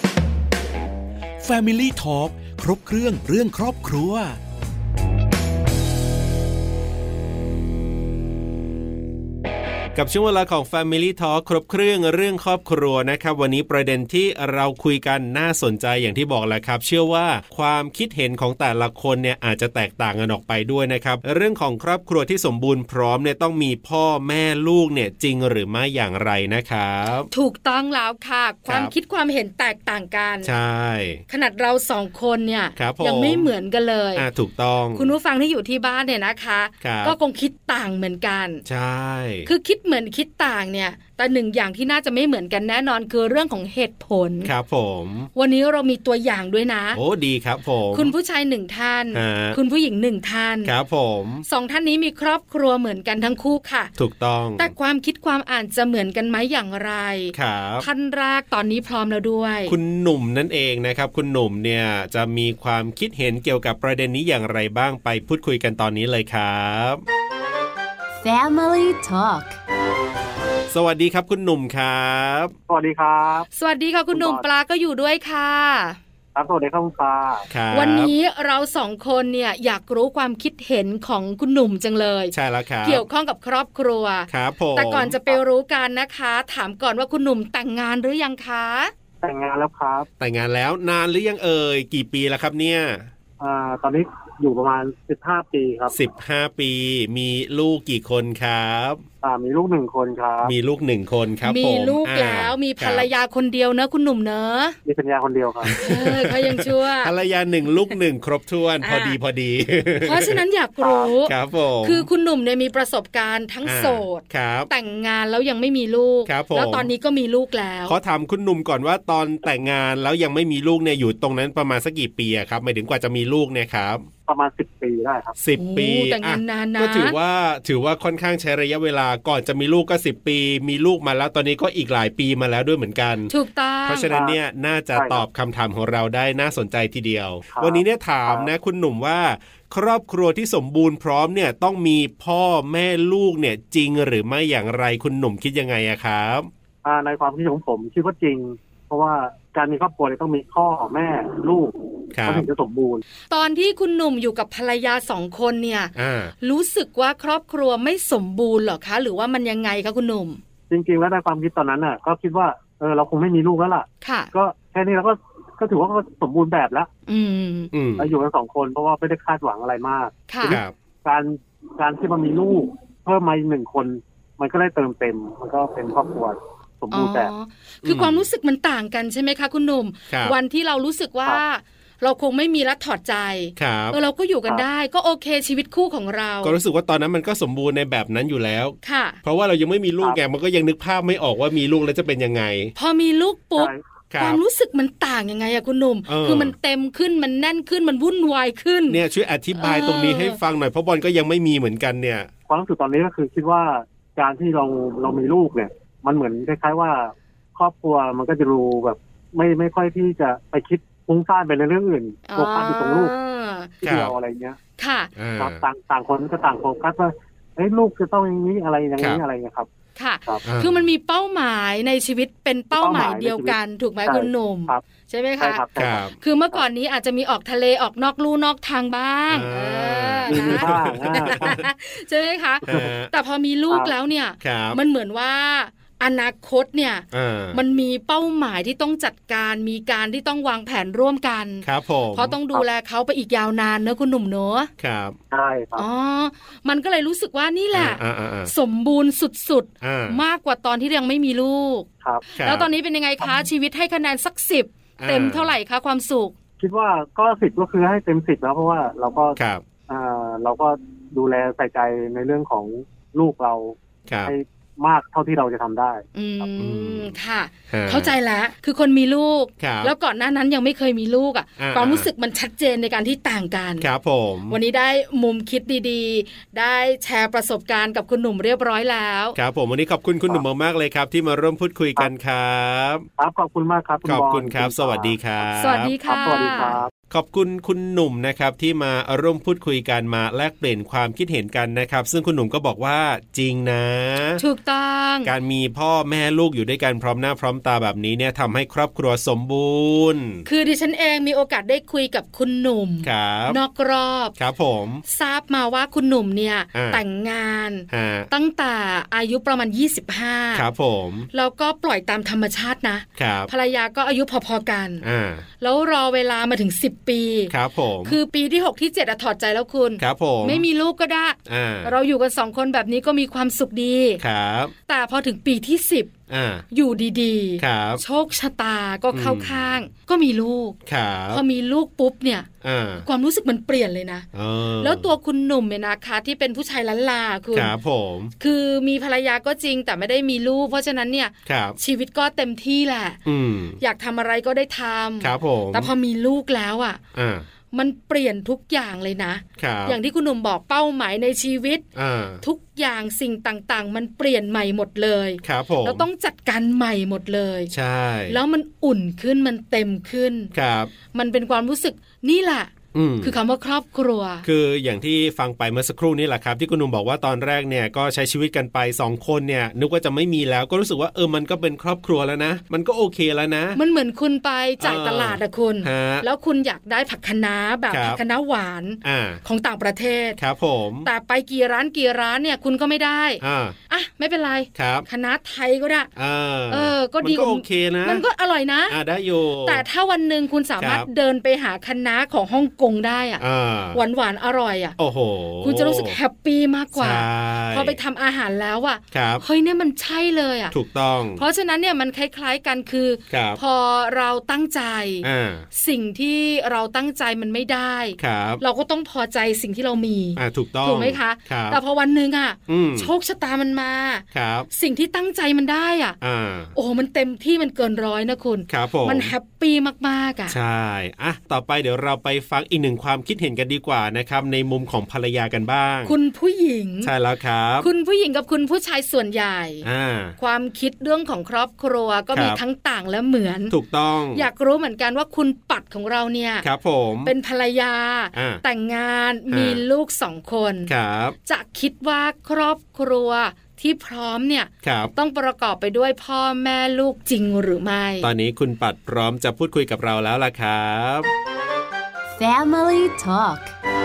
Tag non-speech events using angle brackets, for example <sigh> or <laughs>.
Family Talk ครบเครื่องเรื่องครอบครัว กับช่วงเวลาของ Family Talk ครบเครื่องเรื่องครอบครัวนะครับ วันนี้ประเด็นที่เราคุยกันน่าสนใจอย่างที่บอกแหละครับ เชื่อว่าความคิดเห็นของแต่ละคนเนี่ยอาจจะแตกต่างกันออกไปด้วยนะครับ เรื่องของครอบครัวที่สมบูรณ์พร้อมเนี่ยต้องมีพ่อแม่ลูกเนี่ยจริงหรือไม่อย่างไรนะครับ ถูกต้องแล้วค่ะ ความคิดความเห็นแตกต่างกัน ใช่ ขนาดเราสองคนเนี่ย ครับผม ยัไม่เหมือนกันเลย อ่ะถูกต้อง คุณผู้ฟังที่อยู่ที่บ้านเนี่ยนะคะ ครับ ก็คงคิดต่างเหมือนกัน ใช่ คือคิดเหมือนคิดต่างเนี่ย แต่หนึ่งอย่างที่น่าจะไม่เหมือนกันแน่นอนคือเรื่องของเหตุผล ครับผม วันนี้เรามีตัวอย่างด้วยนะ โอ้ดีครับผม คุณผู้ชายหนึ่งท่าน ฮะ คุณผู้หญิงหนึ่งท่าน ครับผม สองท่านนี้มีครอบครัวเหมือนกันทั้งคู่ค่ะ ถูกต้อง แต่ความคิดความอ่านจะเหมือนกันไหมอย่างไร ครับ ท่านแรกตอนนี้พร้อมแล้วด้วย คุณหนุ่มนั่นเองนะครับ คุณหนุ่มเนี่ยจะมีความคิดเห็นเกี่ยวกับประเด็นนี้อย่างไรบ้างไปพูดคุยกันตอนนี้เลยครับ Family Talk สวัสดีครับคุณหนุ่มครับ สวัสดีครับ สวัสดีค่ะคุณหนุ่ม คุณบอล ปลาก็อยู่ด้วยค่ะ ครับสวัสดีครับคุณปลา ครับ วันนี้เราสองคนเนี่ยอยากรู้ความคิดเห็นของคุณหนุ่มจังเลย ใช่แล้วครับ เกี่ยวข้องกับครอบครัว ครับผม แต่ก่อนจะไปรู้กันนะคะ ถามก่อนว่าคุณหนุ่มแต่งงานหรือยังคะ แต่งงานแล้วครับ แต่งงานแล้วนานหรือยังเอ่ยกี่ปีแล้วครับเนี่ย อ่าตอนนี้อยู่ประมาณ 15 ปีครับ 15 ปี มีลูกกี่คนครับ อ่ามีลูกหนึ่งคนครับ มีลูกหนึ่งคนครับ มี ผม ลูก อ่า แล้วมีภรร ค ยาคนเดียวเนอะคุณหนุ่มเนอะ มีสัญญาคนเดียว <laughs> ครับ เออเขายังชั่ว บภรรยาหนึ่งลูกหนึ่งครบถ้วน พอดี อ่า พอดี เพราะฉะนั้นอยากรู้ ครับผม คือคุณหนุ่มเนี่ยมีประสบการณ์ทั้ง อ่า โสด ครับ แต่งงานแล้วยังไม่มีลูก ครับผม แล้วตอนนี้ก็มีลูกแล้ว ขอถามคุณหนุ่มก่อนว่าตอนแต่งงานแล้วยังไม่มีลูกเนี่ยอยู่ตรงนั้นประมาณสักกี่ปีอะครับหมายถึงกว่าจะมีลูกเนี่ยครับ ประมาณ 10 ปีได้ครับ สิบ โอ้ ปี แต่งงานนานนะ ก็ถือว่าถือว่าค่อนข้างใช้ระยะเวลาก่อนจะมีลูกก็สิบปี มีลูกมาแล้วตอนนี้ก็อีกหลายปีมาแล้วด้วยเหมือนกัน ถูกต้อง เพราะฉะนั้นเนี่ยน่าจะ ใช่ครับ ตอบคำถามของเราได้น่าสนใจทีเดียว ครับ วันนี้เนี่ยถาม ครับ นะคุณหนุ่มว่า ครอบครัวที่สมบูรณ์พร้อมเนี่ยต้องมีพ่อแม่ลูกเนี่ยจริงหรือไม่อย่างไรคุณหนุ่มคิดยังไงอะครับ อ่าในความคิดของผมคิดว่าจริง เพราะว่าการมีครอบครัวเนี่ยต้องมีพ่อแม่ลูก ครั เขา บ ถึงจะสมบูรณ์ ตอนที่คุณหนุ่มอยู่กับภรรยาสองคนเนี่ย อ่า รู้สึกว่าครอบครัวไม่สมบูรณ์เหรอคะ หรือว่ามันยังไงคะคุณหนุ่ม จริง ๆ แล้วในความคิดตอนนั้นน่ะ ก็คิดว่าเออเราคงไม่มีลูกแล้วล่ะ ค่ะ ก็แค่นี้เราก็ก็ถือว่าก็สมบูรณ์แบบแล้ว อืม อืม เราอยู่กันสองคนเพราะว่าไม่ได้คาดหวังอะไรมาก ค่ะ ครับ การการที่มันมีลูกเพิ่มมาอีกหนึ่งคน มันก็ได้เติมเต็ม มันก็เป็นครอบครัวสม อ๋ บูรณ์แบบ อ คืออ ม ความรู้สึกมันต่างกันใช่ไหมคะคุณหนุ่ม ครับ วันที่เรารู้สึกว่า เราคงไม่มีและถอดใจ ครับ เออเราก็อยู่กัน ครับ ได้ก็โอเคชีวิตคู่ของเรา ก็รู้สึกว่าตอนนั้นมันก็สมบูรณ์ในแบบนั้นอยู่แล้ว ค่ะ เพราะว่าเรายังไม่มีลูก ครับ ไงมันก็ยังนึกภาพไม่ออกว่ามีลูกแล้วจะเป็นยังไง พอมีลูกปุ๊บ ใช่ ค ค รั วา บ มรู้สึกมันต่างยังไงอะคุณหนุ่ม เออ คือมันเต็มขึ้นมันแน่นขึ้นมันวุ่นวายขึ้น เนี่ยช่วยอธิบายตรงนี้ให้ฟังหน่อยเพราะบอลก็ยังไม่มีเหมือนกันเนี่ย ความรู้สึกตอนนี้ก็คือคิดว่าการที่เราเรามีลูกเนี่ย มันเหมือนคล้ายๆว่า ครอบครัวมันก็จะรู้แบบ ไม่ไม่ค่อยที่จะไปคิดฟุ้งซ่านไปในเรื่องอื่นโฟกัสอยู่ตรงลูก อ่า ที่ ครับ เดียวอะไรเงี้ย ค่ะ อ่า ครับต่างต่างคนก็ต่างโฟกัสว่าเอ้ยลูกจะต้องอย่างนี้อะไรอย่าง ครั นี้ บ อะไรเงี้ยครับ ค่ะ ครับ อ่า คือมันมีเป้าหมายในชีวิตเป็นเป้าหมาย เป้าหมาย เดียวกัน ถูกไหม ใช่ คุณหนุ่ม ครับ ใช่ไหม ใช่ คะ ครับใช่ ค ค รั รับ บ คือเมื่อก่อนนี้อาจจะมีออกทะเลออกนอกลู่นอกทางบ้าง อ่า เออ มี นะ บ้างอ่า ใช่ไหมคะ อ่า แต่พอมีลูก ครับ แล้วเนี่ย ครับ มันเหมือนว่าอนาคตเนี่ย อ่า มันมีเป้าหมายที่ต้องจัดการมีการที่ต้องวางแผนร่วมกัน ครับผม เพราะต้องดูแลเขาไปอีกยาวนานเนอะคุณหนุ่มเนอะ ครับ ใช่ครับ อ๋อ มันก็เลยรู้สึกว่านี่แหละ อ่าอ่าอ่า สมบูรณ์สุด อ่า ๆ มากกว่าตอนที่ยังไม่มีลูก ครับ ครับ แล้วตอนนี้เป็นยังไงคะชีวิตให้คะแนนสักสิบ อ่ เต็มเท่าไหร่คะความสุข คิดว่าก็สิบก็คือให้เต็มสิบแล้วเพราะว่าเราก็ ครับ อ่าเราก็ดูแลใส่ใจในเรื่องของลูกเรา ครับ ให้มากเท่าที่เราจะทำได้ อืมค่ะ ฮะ เข้าใจแล้วคือคนมีลูก ครับ แล้วก่อนหน้านั้นยังไม่เคยมีลูกอ่ะ อ่า ความรู้สึกมันชัดเจนในการที่ต่างกัน ครับผม วันนี้ได้มุมคิดดีๆ ได้แชร์ประสบการณ์กับคุณหนุ่มเรียบร้อยแล้ว ครับผมวันนี้ขอบคุณคุณหนุ่มมากๆเลยครับ ที่มาร่วมพูดคุยกันครับ ครับขอบคุณมากครับคุณ ขอบ ล คุณครับ สวัสดีครับ สวัสดี ครั ค่ะ บสวัสดีครับ ขอบคุณคุณหนุ่มนะครับที่มาร่วมพูดคุยกันมาแลกเปลี่ยนความคิดเห็นกันนะครับ ซึ่งคุณหนุ่มก็บอกว่าจริงนะ ถูกต้อง การมีพ่อแม่ลูกอยู่ด้วยกันพร้อมหน้าพร้อมตาแบบนี้เนี่ยทำให้ครอบครัวสมบูรณ์ คือดิฉันเองมีโอกาสได้คุยกับคุณหนุ่ม ครับ นอกรอบ ครับผม ทราบมาว่าคุณหนุ่มเนี่ย อ่า แต่งงาน ฮะ ตั้งแต่อายุประมาณ ครับ 25 ผม แล้วก็ปล่อยตามธรรมชาตินะ ครับ ภรรยาก็อายุพอๆกัน อ่า แล้วรอเวลามาถึง 10 ปี ครับผม คือปีที่ 6 ที่7อะถอดใจแล้วคุณ ครับผม ไม่มีลูกก็ได้ อ่า เราอยู่กันสองคนแบบนี้ก็มีความสุขดี ครับ แต่พอถึงปีที่ อ่า 10 อยู่ดี ครับ โชคชะตาก็เข้า อืม ข้าง ก็มีลูก ครับ พอมีลูกปุ๊บเนี่ย อ่า ความรู้สึกมันเปลี่ยนเลยนะ เออ แล้วตัวคุณหนุ่มเนี่ยนะคะ ที่เป็นผู้ชายล้านลาคุณ ครับผม คือมีภรรยาก็จริงแต่ไม่ได้มีลูก เพราะฉะนั้นเนี่ย ครับ ชีวิตก็เต็มที่แหละ อืม อยากทำอะไรก็ได้ทำ ครับผม แต่พอมีลูกแล้วอ่ะ อ่า มันเปลี่ยนทุกอย่างเลยนะ ครับ อย่างที่คุณหนุ่มบอกเป้าหมายในชีวิต อ่า ทุกอย่างสิ่งต่างๆ มันเปลี่ยนใหม่หมดเลย ครับผม เราต้องจัดการใหม่หมดเลย ใช่ แล้วมันอุ่นขึ้นมันเต็มขึ้น ครับ มันเป็นความรู้สึกนี่แหละ อืม คือคำว่าครอบครัว คืออย่างที่ฟังไปเมื่อสักครู่นี่แหละครับ ที่คุณหนุ่มบอกว่าตอนแรกเนี่ยก็ใช้ชีวิตกันไป 2 คนเนี่ย นึกว่าจะไม่มีแล้วก็รู้สึกว่าเออมันก็เป็นครอบครัวแล้วนะ มันก็โอเคแล้วนะ มันเหมือนคุณไปจ่าย เออ ตลาดอะคุณ ฮะ แล้วคุณอยากได้ผักคะน้าแบบ ครับ ผักคะน้าหวาน อ่า ของต่างประเทศ ครับผม แต่ไปกี่ร้านกี่ร้านเนี่ยคุณก็ไม่ได้ อ่า อ่ะไม่เป็นไร ครับ คณะไทยก็ได้ อ่า เออก็ดี มัน กว่า โอเคนะ มันก็อร่อยนะ อ่าได้อยู่ แต่ถ้าวันหนึ่งคุณสามารถ ครับ เดินไปหาคณะของฮ่องกงได้อะ อ่า หวานหวานๆอร่อยอะ โอ้โห คุณจะรู้สึกแฮปปี้มากกว่า ใช่ พอไปทำอาหารแล้วอะ ครับ เฮ้ยเนี่ยมันใช่เลยอะ ถูกต้อง เพราะฉะนั้นเนี่ยมันคล้ายๆกันคือ ครับ พอเราตั้งใจ อ่า สิ่งที่เราตั้งใจมันไม่ได้ ครับ เราก็ต้องพอใจสิ่งที่เรามี อ่าถูกต้อง ถูกไหมคะ รับ แต่พอวันหนึ่งอะ อืม โชคชะตามันมา ครับ สิ่งที่ตั้งใจมันได้อ่ะ อ่า โอ้โหมันเต็มที่มันเกินร้อยนะคุณ ครับผม มันแฮปปี้มากๆอ่ะ ใช่ อ่ะ ต่อไปเดี๋ยวเราไปฟังอีกหนึ่งความคิดเห็นกันดีกว่านะครับ ในมุมของภรรยากันบ้าง คุณผู้หญิง ใช่แล้วครับ คุณผู้หญิงกับคุณผู้ชายส่วนใหญ่ อ่า ความคิดเรื่องของครอบครัวก็มี ครับ ทั้งต่างและเหมือน ถูกต้อง อยากรู้เหมือนกันว่าคุณปัดของเราเนี่ย ครับผม เป็นภรรยา อ่า แต่งงาน อ่ามี มีลูกสองคน ครับ จะคิดว่าครอบครัวที่พร้อมเนี่ย ครับ ต้องประกอบไปด้วยพ่อแม่ลูกจริงหรือไม่ ตอนนี้คุณปัดพร้อมจะพูดคุยกับเราแล้วล่ะครับ Family Talk